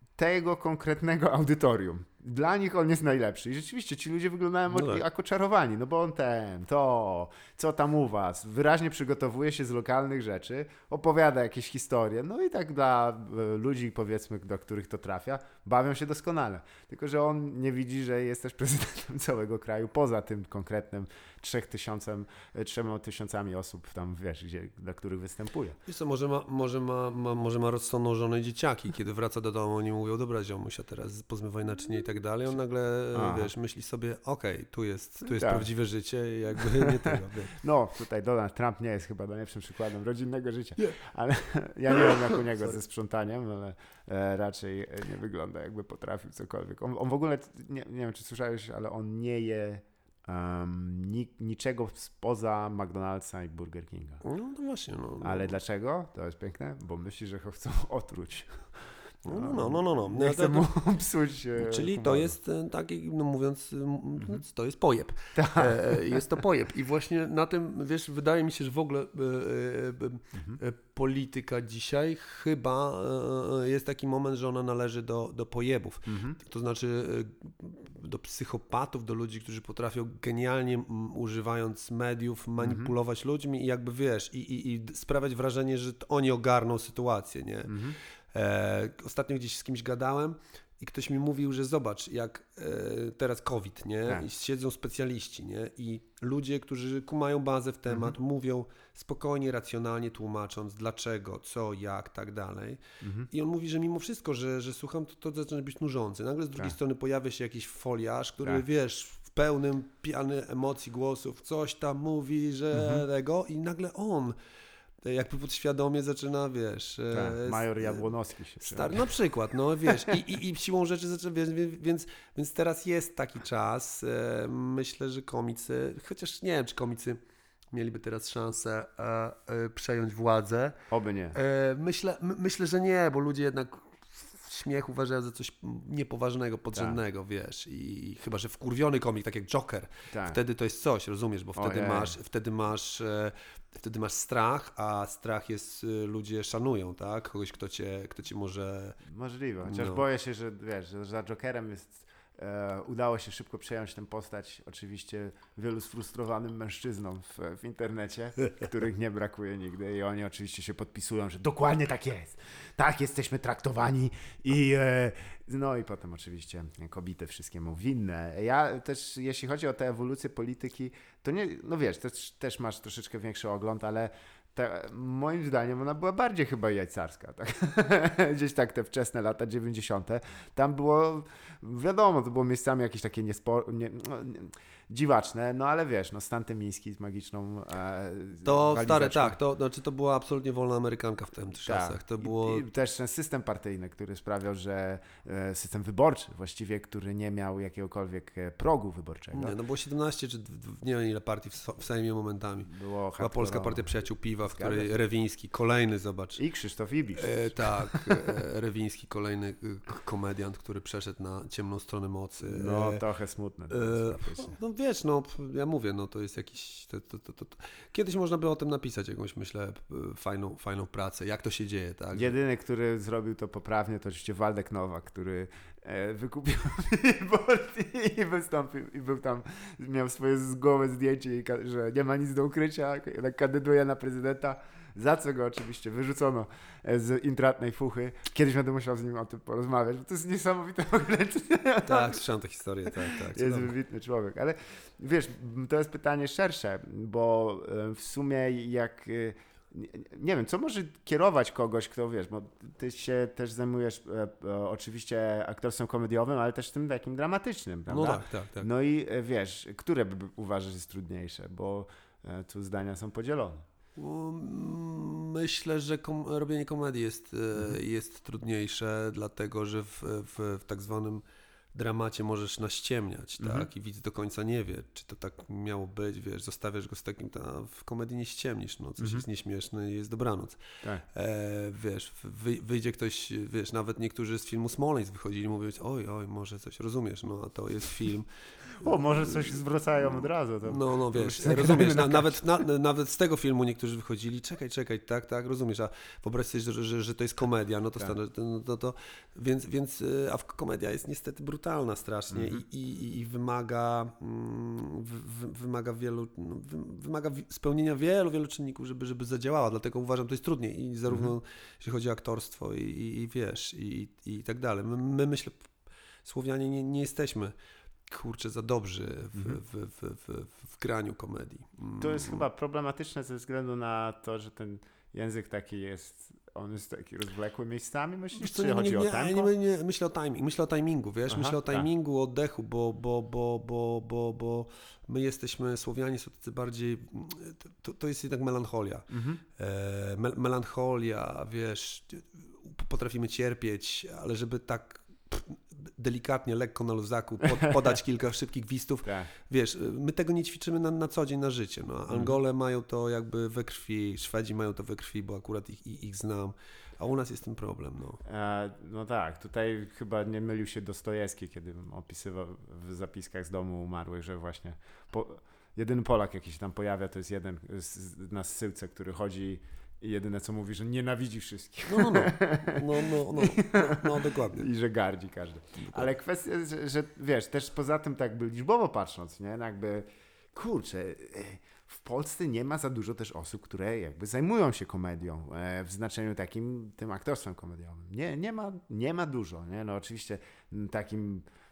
tego konkretnego audytorium. Dla nich on jest najlepszy. I rzeczywiście ci ludzie wyglądają No tak. jak oczarowani, no bo on ten, to, co tam u was, wyraźnie przygotowuje się z lokalnych rzeczy, opowiada jakieś historie, no i tak dla e, ludzi, powiedzmy, do których to trafia, bawią się doskonale. Tylko, że on nie widzi, że jest też prezydentem całego kraju, poza tym konkretnym trzech tysiącem, e, trzema tysiącami osób tam, wiesz, gdzie, dla których występuje. Wiesz co, może ma, może ma, ma, może ma rozsądną żonę i dzieciaki. Kiedy wraca do domu, oni mówią, dobra ziomuś, a teraz pozmywaj naczynie i tak dalej. On nagle, A. wiesz, myśli sobie, okej, tu jest, tu jest Tak. prawdziwe życie i jakby nie tego. Wiesz. No, tutaj Donald Trump nie jest chyba najlepszym przykładem rodzinnego życia, Nie. ale ja nie wiem jak u niego ze sprzątaniem, ale e, raczej e, nie wygląda jakby potrafił cokolwiek. On, on w ogóle, nie, nie wiem czy słyszałeś, ale on nie je um, ni, niczego spoza McDonald'sa i Burger Kinga. No to właśnie, no. no. Ale dlaczego? To jest piękne, bo myśli, że chcą otruć. No, no, no, no. no. Nie No, chcę mu psuć e, Czyli to jest e, taki, no mówiąc, m, Mhm. to jest pojeb. Tak. E, e, Jest to pojeb. I właśnie na tym, wiesz, wydaje mi się, że w ogóle e, e, Mhm. e, polityka dzisiaj chyba e, e, jest taki moment, że ona należy do, do pojebów. Mhm. To znaczy e, do psychopatów, do ludzi, którzy potrafią genialnie używając mediów manipulować ludźmi i jakby wiesz, i, i, i sprawiać wrażenie, że oni ogarną sytuację, nie? E, ostatnio gdzieś z kimś gadałem i ktoś mi mówił, że zobacz, jak e, teraz COVID, nie? Tak. I siedzą specjaliści, nie? I ludzie, którzy mają bazę w temat, Mhm. mówią spokojnie, racjonalnie tłumacząc dlaczego, co, jak, tak dalej. Mhm. I on mówi, że mimo wszystko, że, że słucham, to, to zaczyna być nużące. Nagle z drugiej Tak. strony pojawia się jakiś foliarz, który Tak. wiesz, w pełnym piany emocji, głosów, coś tam mówi, że Mhm. tego i nagle on jakby podświadomie zaczyna, wiesz... e, Tak, major s- Jabłonowski się Stary, na przykład, no wiesz, i, i, i siłą rzeczy zaczyna, więc, więc, więc teraz jest taki czas. E, myślę, że komicy, chociaż nie wiem, czy komicy mieliby teraz szansę e, e, przejąć władzę. Oby nie. E, myślę, my, myślę, że nie, bo ludzie jednak śmiech uważają za coś niepoważnego, podrzędnego, wiesz. I chyba, że wkurwiony komik, tak jak Joker, Tak. wtedy to jest coś, rozumiesz, bo wtedy Ojej. masz, wtedy masz, e, wtedy masz strach, a strach jest, e, ludzie szanują, tak? Kogoś, kto cię, kto cię może... Możliwe, chociaż No. boję się, że wiesz, że za Jokerem jest, e, udało się szybko przejąć tę postać, oczywiście wielu sfrustrowanym mężczyznom w, w internecie, których nie brakuje nigdy i oni oczywiście się podpisują, że dokładnie tak jest, tak jesteśmy traktowani i e, no i potem oczywiście kobiety wszystkiemu winne. Ja też, jeśli chodzi o tę ewolucję polityki, to nie, no wiesz, też, też masz troszeczkę większy ogląd, ale te, moim zdaniem ona była bardziej chyba jajcarska, tak? Gdzieś tak te wczesne lata 90. Tam było, wiadomo, to było miejscami jakieś takie niespo, nie, no, nie, dziwaczne, no ale wiesz, no Stan Tymiński z magiczną e, To stare, tak, to znaczy to była absolutnie wolna amerykanka w tym czasach. To Tak. I- było... I, też ten system partyjny, który sprawiał, że e, system wyborczy właściwie, który nie miał jakiegokolwiek e, progu wyborczego. Nie, no było 17 czy nie wiem ile partii w, w Sejmie momentami. Było Chyba Polska. Partia Przyjaciół Piwa, w Zgadza której się. Rewiński, kolejny, zobacz. I Krzysztof Ibisz. E, tak, e, Rewiński, kolejny e, komediant, który przeszedł na ciemną stronę mocy. No trochę smutne. to jest no wiesz, no ja mówię, no to jest jakiś. To, to, to. Kiedyś można by o tym napisać jakąś, myślę, fajną, fajną pracę, jak to się dzieje, tak? Jedyny, który zrobił to poprawnie, to oczywiście Waldek Nowak, który e, wykupił billboard i wystąpił i był tam, miał swoje z zdjęcie, że nie ma nic do ukrycia, kandyduje na prezydenta, za co go oczywiście wyrzucono e, z intratnej fuchy. Kiedyś będę musiał z nim o tym porozmawiać, bo to jest niesamowite ogóle. Tak, słyszałem tę historię, tak, tak. Jest cudowne. wybitny człowiek, ale wiesz, to jest pytanie szersze, bo e, w sumie jak, e, nie, wiem, co może kierować kogoś, kto wiesz, bo ty się też zajmujesz e, e, oczywiście aktorstwem komediowym, ale też tym takim dramatycznym, prawda? No tak, tak, tak. No i e, wiesz, które by uważasz jest trudniejsze, bo tu zdania są podzielone. Myślę, że kom- robienie komedii jest, e, Mhm. jest trudniejsze, dlatego że w, w, w tak zwanym dramacie możesz naściemniać, Mhm. tak? I widz do końca nie wie, czy to tak miało być, wiesz, zostawiasz go z takim, a w komedii nie ściemnisz, no coś Mhm. jest nieśmieszne i jest dobranoc. Tak. E, wiesz, wy, wyjdzie ktoś, wiesz, nawet niektórzy z filmu Smoleńsk wychodzili i mówią, oj, oj, może coś rozumiesz, no a to jest film. O, może coś zwracają od razu. To... No, no wiesz, rozumiesz, na na, nawet, na, nawet z tego filmu niektórzy wychodzili, czekaj, czekaj, tak, tak, rozumiesz, a wyobraź sobie, że, że, że to jest komedia, no to, Tak. stary, no to, to więc, więc, y, a komedia jest niestety brutalna strasznie Mhm. i, i, i wymaga, mm, wy- wymaga wielu, no, wy, wymaga spełnienia wielu, wielu czynników, żeby, żeby zadziałała, dlatego uważam, to jest trudniej i zarówno Mhm. jeśli chodzi o aktorstwo i, i, i wiesz, i, i tak dalej. My, my myślę, Słowianie nie, nie jesteśmy kurczę za dobrzy w, Mhm. w, w, w, w graniu komedii. Mm. To jest chyba problematyczne ze względu na to, że ten język taki jest, on jest taki rozwlekły miejscami, myślisz? Czy nie, chodzi nie, o nie, tempo? nie, nie, myślę o timing, myślę o timingu, wiesz, Aha, myślę o tak. timingu, oddechu, bo, bo, bo, bo, bo, bo my jesteśmy, Słowianie są tacy bardziej, to, to jest jednak melancholia. Mhm. E, mel- melancholia, wiesz, potrafimy cierpieć, ale żeby tak delikatnie, lekko na luzaku, pod, podać kilka szybkich gwistów. Tak. Wiesz, my tego nie ćwiczymy na, na co dzień na życie. No. Mhm. Angole mają to jakby we krwi, Szwedzi mają to we krwi, bo akurat ich, ich, ich znam, a u nas jest ten problem. No. E, no tak, tutaj chyba nie mylił się Dostojewski, kiedy opisywał w zapiskach z domu umarłych, że właśnie po, jedyny Polak jaki się tam pojawia, to jest jeden z, na zsyłce, który chodzi i jedyne co mówi, że nienawidzi wszystkich No, no, no, no, no, no, no, dokładnie. i że gardzi każdy. Ale kwestia, że, że wiesz, też poza tym tak by liczbowo patrząc, nie, no jakby kurczę, e, w Polsce nie ma za dużo też osób, które jakby zajmują się komedią e, w znaczeniu takim, tym aktorstwem komediowym. Nie, nie, ma, nie ma dużo, nie? No oczywiście takim